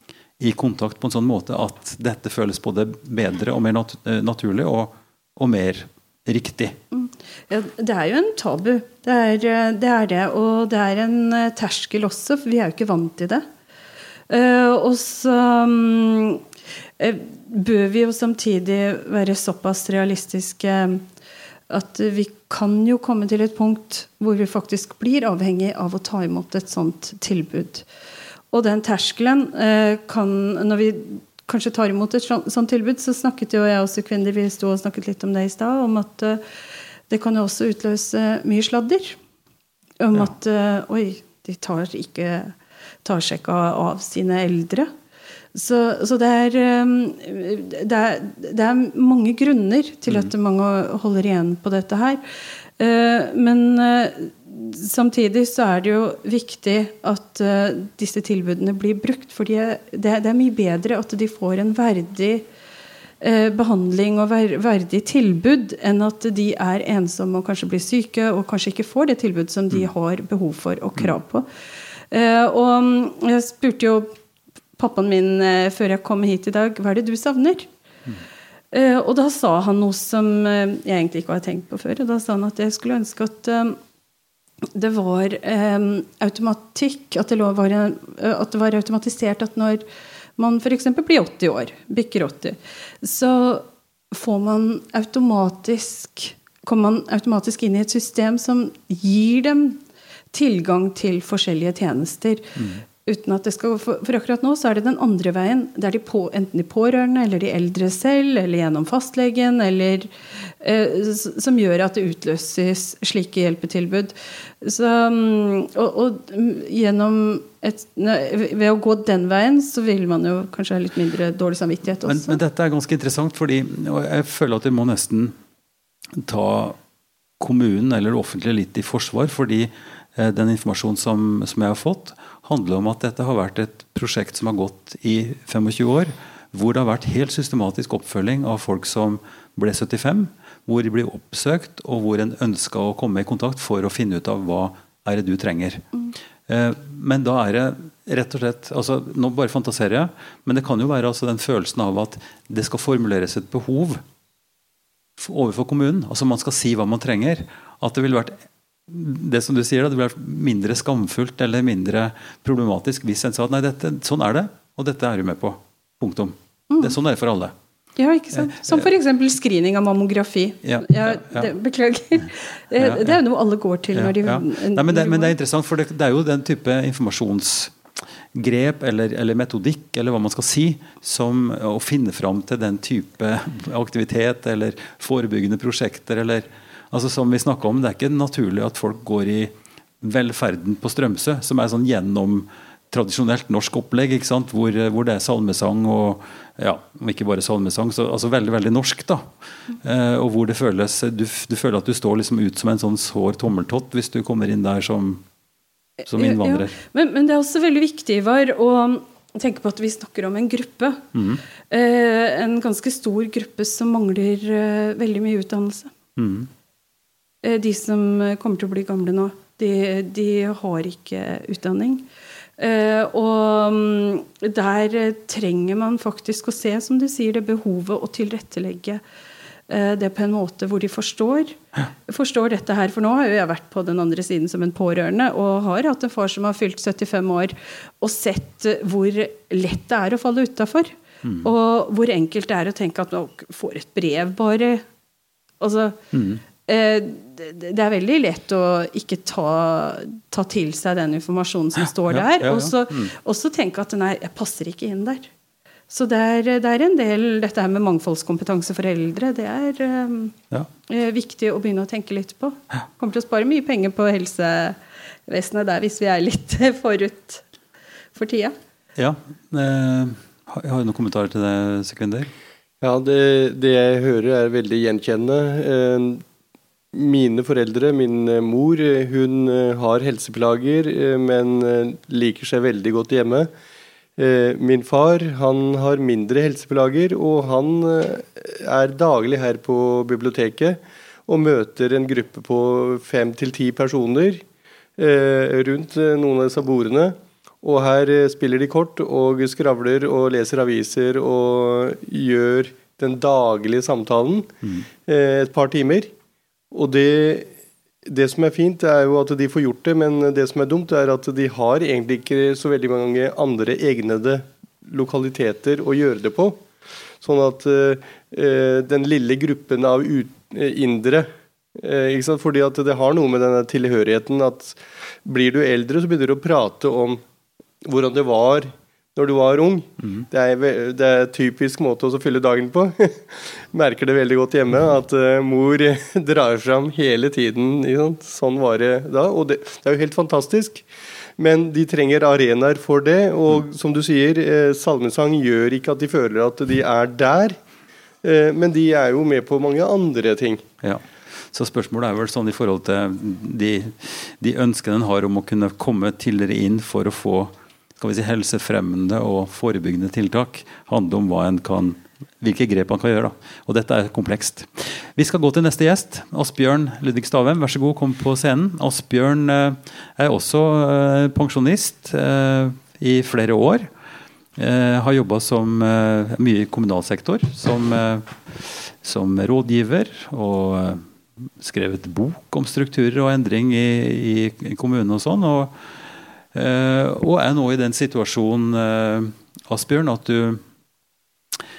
i, kontakt på en sånn måte at dette føles både bedre og mer nat eh, naturlig og, og, mer riktig. Mm. Ja, det er jo en tabu. Det er, eh, det er, det Og det er en terskel også, for vi er jo ikke vant til det. Og så um, bør vi jo samtidig være såpass realistiske at vi kan jo komme til et punkt hvor vi faktisk blir avhengig av å ta imot et sånt tilbud. Og den terskelen eh, kan Når vi kanskje tar imot et sånt tilbud, så snakket jo jeg også kvinner, vi sto og snakket litt om det i stad, om at eh, det kan jo også utløse mye sladder. Om ja. at eh, Oi, de tar, ikke, tar seg ikke av sine eldre. Så, så det, er, det, er, det, er, mange grunner til at mm. mange holder igjen på dette her. Men samtidig så er det jo viktig at uh, disse tilbudene blir brukt. For det, det, er mye bedre at de får en verdig behandling og verdig tilbud enn at de er ensomme og kanskje blir syke og kanskje ikke får det tilbud som de mm. har behov for og krav på. Og um, jeg spurte jo pappaen min før jeg kom hit i dag hva er det du savner? Mm. Uh, og da sa han noe som uh, jeg egentlig ikke hadde tenkt på før. Og da sa han at jeg skulle ønske at uh, det var automatikk at det, var, at det, var, automatisert at når man f.eks. blir 80 år, bikker 80, så får man automatisk kommer man automatisk inn i et system som gir dem tilgang til forskjellige tjenester. Mm uten at det skal for, for, akkurat nå så er det den andre veien. Det er de på, enten de pårørende eller de eldre selv eller gjennom fastlegen eller eh, som gjør at det utløses slike hjelpetilbud. Så, mm, og, og gjennom et, ved å gå den veien så vil man jo kanskje ha litt mindre dårlig samvittighet også. Men, men dette er ganske interessant, fordi jeg føler at vi må nesten ta kommunen eller det offentlige litt i forsvar. fordi eh, den informasjonen som, som jeg har fått, handler om at dette har vært et prosjekt som har gått i 25 år. Hvor det har vært helt systematisk oppfølging av folk som ble 75. Hvor de blir oppsøkt, og hvor en ønska å komme i kontakt for å finne ut av hva er det du trenger. Mm. Men da er det rett og slett altså, Nå bare fantaserer jeg, men det kan jo være altså den følelsen av at det skal formuleres et behov overfor kommunen. altså Man skal si hva man trenger. At det ville vært det som du sier, det blir mindre skamfullt eller mindre problematisk hvis en sa at nei, dette, sånn er det, og dette er du med på. Punktum. Mm. Det, sånn er det for alle. Ja, ikke sant. Som f.eks. screening av mammografi. Ja, ja, det, beklager. Det, det, er noe alle går til når de nei, men, det, men, det, er interessant, for det, er jo den type informasjonsgrep eller, eller, metodikk, eller hva man skal si, som å finne fram til den type aktivitet eller forebyggende prosjekter eller Altså som vi om, Det er ikke naturlig at folk går i velferden på Strømsø, som er sånn gjennom tradisjonelt norsk opplegg, ikke sant? Hvor, hvor det er salmesang og ja, ikke bare salmesang, så, altså veldig veldig norsk. da, eh, Og hvor det føles du, du, føler at du står liksom ut som en sånn sår tommeltott hvis du kommer inn der som, som innvandrer. Ja, men, men, det er også veldig viktig Ivar, å tenke på at vi snakker om en gruppe. Mm. Eh, en ganske stor gruppe som mangler eh, veldig mye utdannelse. Mm. Eh, de som kommer til å bli gamle nå, de, de har ikke utdanning. Eh, og mm, der trenger man faktisk å se, som du sier, det behovet å tilrettelegge Eh, det på en måte hvor de forstår, forstår dette her. For nå har jo jeg vært på den andre siden som en pårørende og har hatt en far som har fylt 75 år, og sett hvor lett det er å falle utafor. Mm. Og hvor enkelt det er å tenke at man får et brev, bare. Altså mm. Eh, det, er veldig lett å ikke ta, ta, til seg den informasjonen som står der. Ja, ja, ja. Mm. Og så tenke at nei, jeg passer ikke inn der. Så det er, det er, en del Dette her med mangfoldskompetanse for eldre, det er um, ja. Eh, viktig å begynne å tenke litt på. Kommer til å spare mye penger på helsevesenet der hvis vi er litt forut for tida. Ja. Jeg har du noen kommentarer til det, Sekunder? Ja, det, det, jeg hører er veldig gjenkjennende. Eh, mine foreldre, min mor, hun har helseplager, men liker seg veldig godt hjemme. Eh, min far han har mindre helseplager, og han eh, er daglig her på biblioteket og møter en gruppe på fem til ti personer eh, rundt noen av disse bordene. Og her spiller de kort og skravler og leser aviser og gjør den daglige samtalen mm. et par timer. Og det det som er fint, er jo at de får gjort det, men det som er dumt, er at de har egentlig ikke så veldig mange andre egnede lokaliteter å gjøre det på. Sånn at eh, den lille gruppen av ut, indre eh, ikke sant? Fordi at det har noe med denne tilhørigheten at blir du eldre, så begynner du å prate om hvordan det var når du var ung. Mm. Det, er, det er typisk måte å fylle dagen på. Merker det veldig godt hjemme at uh, mor drar fram hele tiden. Sånn var det da. Og det, det, er jo helt fantastisk. Men de trenger arenaer for det. Og mm. som du sier, eh, salmesang gjør ikke at de føler at de er der. Eh, men de er jo med på mange andre ting. Ja. Så spørsmålet er vel sånn i forhold til de, de ønskene en har om å kunne komme tidligere inn for å få skal vi si, helsefremmende og forebyggende tiltak handler om hva en kan hvilke grep man kan gjøre. Da. Og dette er komplekst. Vi skal gå til neste gjest. Asbjørn Ludvig Stavem, vær så god, kom på scenen. Asbjørn eh, er også eh, pensjonist eh, i flere år. Har jobba som mye i kommunal sektor, som, som rådgiver. Og skrevet bok om strukturer og endring i, i kommunen og sånn. og og er nå i den situasjonen, eh, Asbjørn, at du